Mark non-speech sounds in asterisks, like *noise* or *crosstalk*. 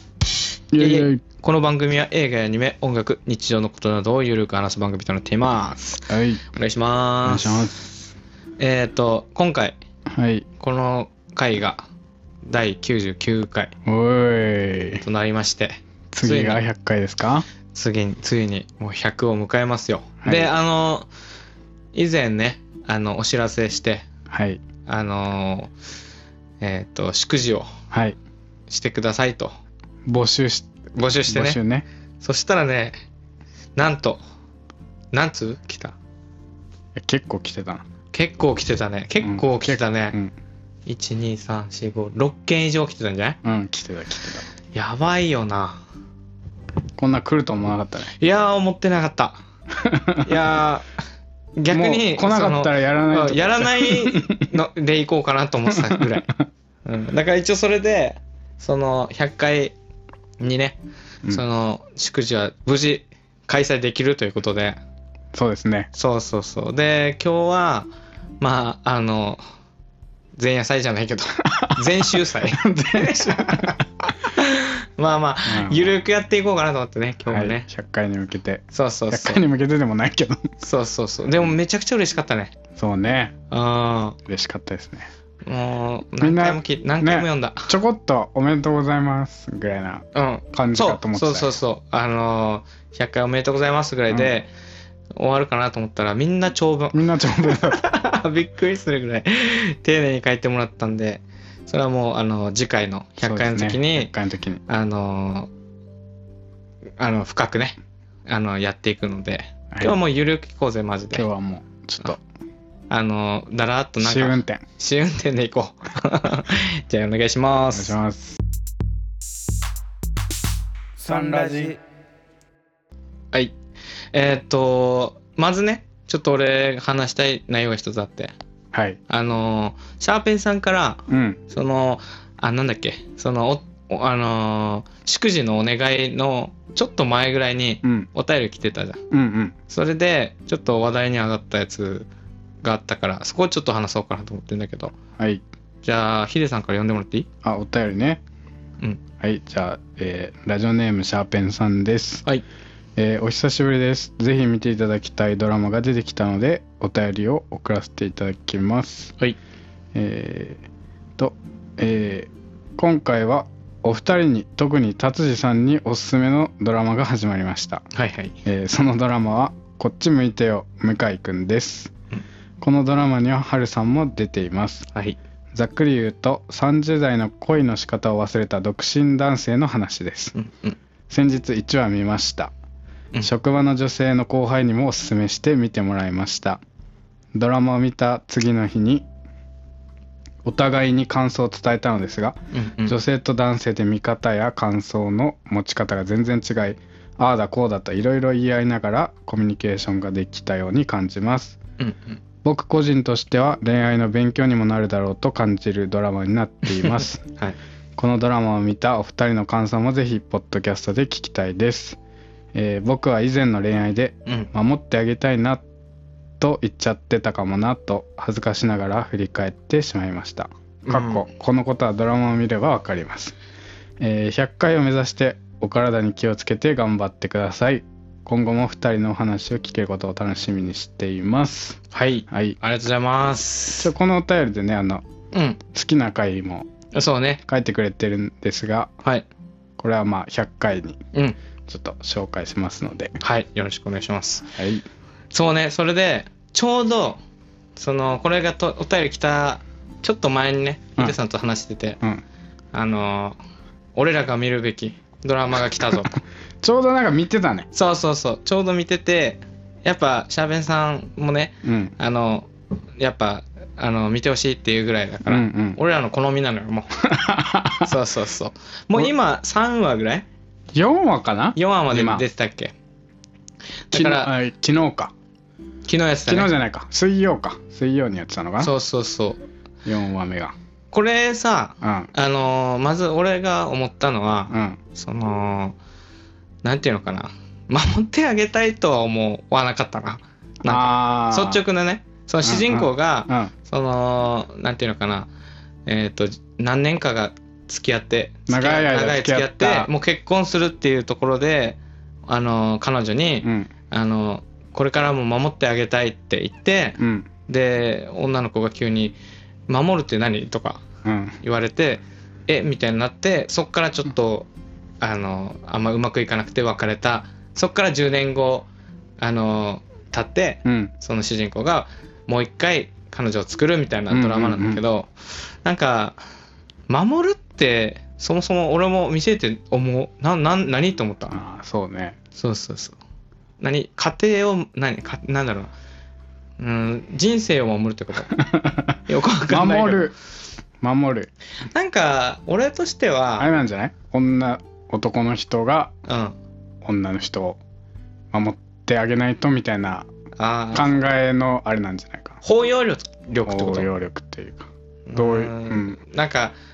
いやいやいやいこの番組は映画やアニメ、音楽、日常のことなどをゆるく話す番組となっています。はい。お願いしお願まいしす。ます。えっ、ー、と、今回、はい。この回が第99回おーい。となりまして、次がついに100回ですか次に、ついにもう100を迎えますよ。はいで、あの、以前ね、あの、お知らせして、はい。あの、えっ、と、祝辞をはい。してくださいと募集し、募集して募ね。集ね。そしたらね、なんと、何通来たいや結構来てたな。結構来てたね。結構来てたね。うん。 1、2、3、4、5、6件以上来てたんじゃないうん、来てた、来てやばいよな。た。こんな来ると思わなかっいやー、思ってなかった。たね。いや *laughs* ー、 *laughs* 逆もうに、来なかったらやらそのないうんと。やらないので行こうかなと思ってたぐら *laughs* い。うん、だから一応それで、その、100回にね、うんその、祝辞は無事開催できるということで、そうですね。そうそうそう。で、今日は、まあ、あの、前夜祭じゃないけ *laughs* ど、前週祭。まあまあ、ゆるくやっていこうかなと思ってね、今日は。はいね。 100回に向けて。そうそうそ100回う。に向けてでもないけど。そうそうそう。でもめちゃくちゃ嬉しかったね。そうね。うん。も嬉しかったですね。う、何みんな回も聞い何回も読んだ。ちょこっとおめでとうございます。ぐらいなうん。感じそかうと思っそてたよ。うそうそう。あのー、100回おめでとうございますぐらいで、終わるかなと思ったら、みんな長文。みんなちょうどだった。びっくりするぐらい丁寧に書いてもらったんでそれはもうあの次回の100回の時そうですに、ね100回の時に。あのあの深くねあのやっていくので、はい今日はもうゆるくいこうぜマジで今日はもうちょっあのだらっととなん試運か転試運転でい *laughs* こうじゃあお願いしまお願いすしますサンラジはいえーっとまずねちょっと俺話したい内容が一つあってはいあのシャーペンさんからうんそのあなんだっけそのおおあのー祝辞のお願いのちょっと前ぐらいにうんお便り来てたじゃんうんうんそれでちょっと話題に上がったやつがあったからそこをちょっと話そうかなと思ってんだけどはいじゃあヒデさんから呼んでもらっていいあお便りねうんはいじゃあ、えーラジオネームシャーペンさんですはいえーお久しぶりですぜひ見ていただきたいドラマが出てきたのでお便りを送らせていただきますはいえーと、えー今回はお二人に特に達治さんにおすすめのドラマが始まりましたはいはいえーそのドラマは「こっち向いてよ向井くん」ですうんこのドラマには春さんも出ていますはいざっくり言うと30代の恋の仕方を忘れた独身男性の話ですうんうん先日1話見ました、うん職場の女性の後輩にもおすすめして見てもらいましたドラマを見た次の日にお互いに感想を伝えたのですがうんう女ん性と男性で見方や感想の持ち方が全然違いああだこうだといろいろ言い合いながらコミュニケーションができたように感じますうん僕個人としては恋愛の勉強にもなるだろうと感じるドラマになっています *laughs* うんはいこのドラマを見たお二人の感想もぜひポッドキャストで聞きたいです、えー僕は以前の恋愛でうん守ってあげたいなと言っちゃってたかもなと恥ずかしながら振り返ってしまいましたかっこ、このことはドラマを見ればわかります、えー100回を目指してお体に気をつけて頑張ってください今後も2人のお話を聞けることを楽しみにしていますはいはいありがとうございま一す応このお便りでねあのうん好きな回もそうね書いてくれてるんですがはいこれはまあ100回にうんちょっと紹介しますのではいよろしくお願いしますはいそうねそれでちょうどそのこれがとお便り来たちょっと前にねうんヒデさんと話してて、うんあのー俺らが見るべきドラマが来たぞ *laughs* ちょうどなんか見てたねそうそうそうちょうど見ててやっぱシャーベンさんもねうんあのやっぱあの見てほしいっていうぐらいだかうんら、うん俺らの好みなのよも *laughs* うそうそうそうもう今3話ぐらい4話かな4話まで今出てたっけだ昨か日らあ昨日か昨日やってた昨日ねじゃないか水曜か水曜にやってたのかなそうそうそう4話目がこれさうんあのーまず俺が思ったのは、うんそのなんていうのかな守ってあげたいとは思わなかったななんかああー率直なねその主人公が、うんその、なんていうのかな、えっ、と、何年かが付き合って、長い間長い付付きき合合っったて、もう結婚するっていうところで、あの、彼女に、うんあの、これからも守ってあげたいって言って、うんで、女の子が急に、守るって何とかうん言われて、えみたいになって、そっからちょっと、あの、あんまうまくいかなくて別れた。そっから10年後、あの、経って、うんその主人公がもう一回彼女を作るみたいなドラマなんだけど、なんか守るってそもそも俺も見せて思うなな何と思ったああそう *laughs* ねそうそうそう何家庭を何かなんだろううん人生を守るってことよくわかんないけど守る守るなんか俺としてあれはなんじゃない女男の人がうんあ女の人を守ってあげないとみたいなあ考ーえのあれなんじゃないか包容力力ってこ応と用力っていうかどういううんなんか